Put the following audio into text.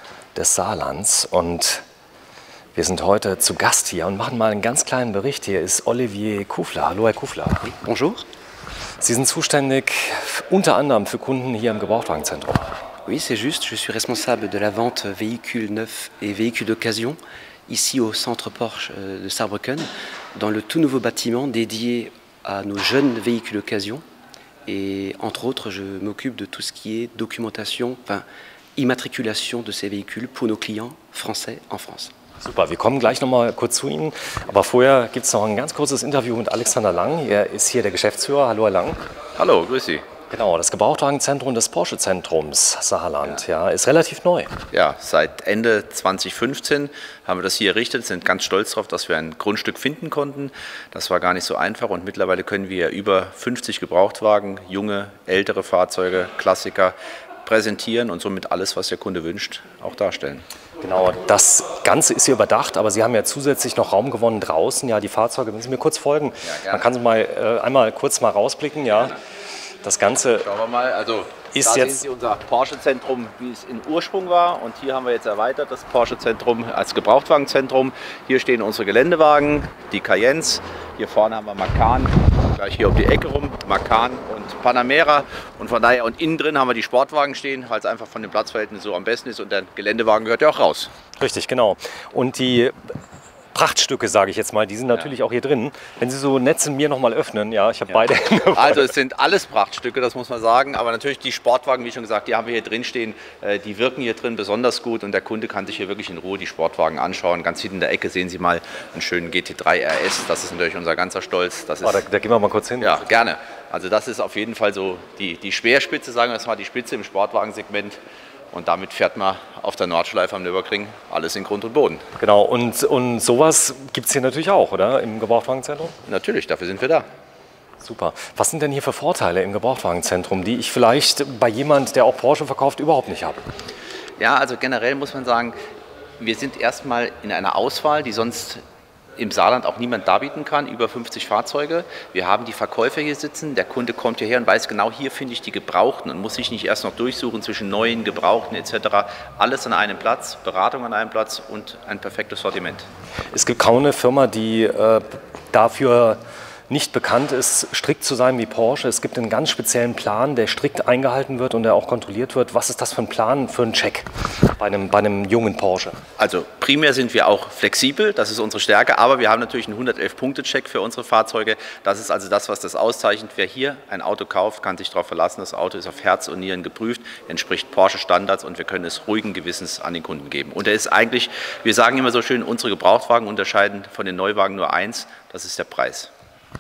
des Saarlands. Und wir sind heute zu Gast hier und machen mal einen ganz kleinen Bericht. Hier ist Olivier Kufler. Hallo, Herr Kufler. Bonjour. Sie sind zuständig unter anderem für Kunden hier im Gebrauchtwagenzentrum. Oui, c'est juste. Je suis responsable de la vente véhicules neufs et véhicules d'occasion ici au centre Porsche euh, de Saarbrücken, dans le tout nouveau bâtiment dédié à nos jeunes véhicules d'occasion. Et entre autres, je m'occupe de tout ce qui est documentation, enfin, immatriculation de ces véhicules pour nos clients français en France. Super, wir kommen gleich noch mal kurz zu Ihnen. Aber vorher gibt es noch ein ganz kurzes Interview mit Alexander Lang. Er ist hier der Geschäftsführer. Hallo, Herr Lang. Hallo, grüß Sie. Genau, das Gebrauchtwagenzentrum des Porsche-Zentrums Saarland ja. ist relativ neu. Ja, seit Ende 2015 haben wir das hier errichtet, sind ganz stolz darauf, dass wir ein Grundstück finden konnten. Das war gar nicht so einfach und mittlerweile können wir über 50 Gebrauchtwagen, junge, ältere Fahrzeuge, Klassiker präsentieren und somit alles, was der Kunde wünscht, auch darstellen. Genau, das Ganze ist hier überdacht, aber Sie haben ja zusätzlich noch Raum gewonnen draußen. Ja, die Fahrzeuge, wenn Sie mir kurz folgen, ja, man kann Sie mal äh, einmal kurz mal rausblicken. Ja. Gerne. Das Ganze Schauen wir mal. Also, ist da jetzt sehen Sie unser Porsche-Zentrum, wie es in Ursprung war. Und hier haben wir jetzt erweitert das Porsche-Zentrum als Gebrauchtwagenzentrum. Hier stehen unsere Geländewagen, die Cayennes. Hier vorne haben wir Macan, gleich hier um die Ecke rum, Macan und Panamera. Und von daher, und innen drin haben wir die Sportwagen stehen, weil es einfach von den Platzverhältnissen so am besten ist. Und der Geländewagen gehört ja auch raus. Richtig, genau. Und die Prachtstücke, sage ich jetzt mal, die sind natürlich ja. auch hier drin. Wenn Sie so nett sind, mir nochmal öffnen, ja, ich habe ja. beide. Also es sind alles Prachtstücke, das muss man sagen, aber natürlich die Sportwagen, wie schon gesagt, die haben wir hier drin stehen, äh, die wirken hier drin besonders gut und der Kunde kann sich hier wirklich in Ruhe die Sportwagen anschauen. Ganz hinten in der Ecke sehen Sie mal einen schönen GT3 RS, das ist natürlich unser ganzer Stolz. Das ist, oh, da, da gehen wir mal kurz hin. Ja, gerne. Also das ist auf jeden Fall so die, die Speerspitze, sagen wir es mal, die Spitze im Sportwagensegment. Und damit fährt man auf der Nordschleife am Nürburgring alles in Grund und Boden. Genau, und, und sowas gibt es hier natürlich auch, oder? Im Gebrauchtwagenzentrum? Natürlich, dafür sind wir da. Super. Was sind denn hier für Vorteile im Gebrauchtwagenzentrum, die ich vielleicht bei jemand, der auch Porsche verkauft, überhaupt nicht habe? Ja, also generell muss man sagen, wir sind erstmal in einer Auswahl, die sonst im Saarland auch niemand darbieten kann, über 50 Fahrzeuge. Wir haben die Verkäufer hier sitzen, der Kunde kommt hierher und weiß genau, hier finde ich die Gebrauchten und muss sich nicht erst noch durchsuchen zwischen neuen, Gebrauchten etc. Alles an einem Platz, Beratung an einem Platz und ein perfektes Sortiment. Es gibt kaum eine Firma, die äh, dafür nicht bekannt ist, strikt zu sein wie Porsche. Es gibt einen ganz speziellen Plan, der strikt eingehalten wird und der auch kontrolliert wird. Was ist das für ein Plan für einen Check bei einem, bei einem jungen Porsche? Also primär sind wir auch flexibel, das ist unsere Stärke, aber wir haben natürlich einen 111-Punkte-Check für unsere Fahrzeuge. Das ist also das, was das auszeichnet. Wer hier ein Auto kauft, kann sich darauf verlassen, das Auto ist auf Herz und Nieren geprüft, entspricht Porsche-Standards und wir können es ruhigen Gewissens an den Kunden geben. Und er ist eigentlich, wir sagen immer so schön, unsere Gebrauchtwagen unterscheiden von den Neuwagen nur eins, das ist der Preis.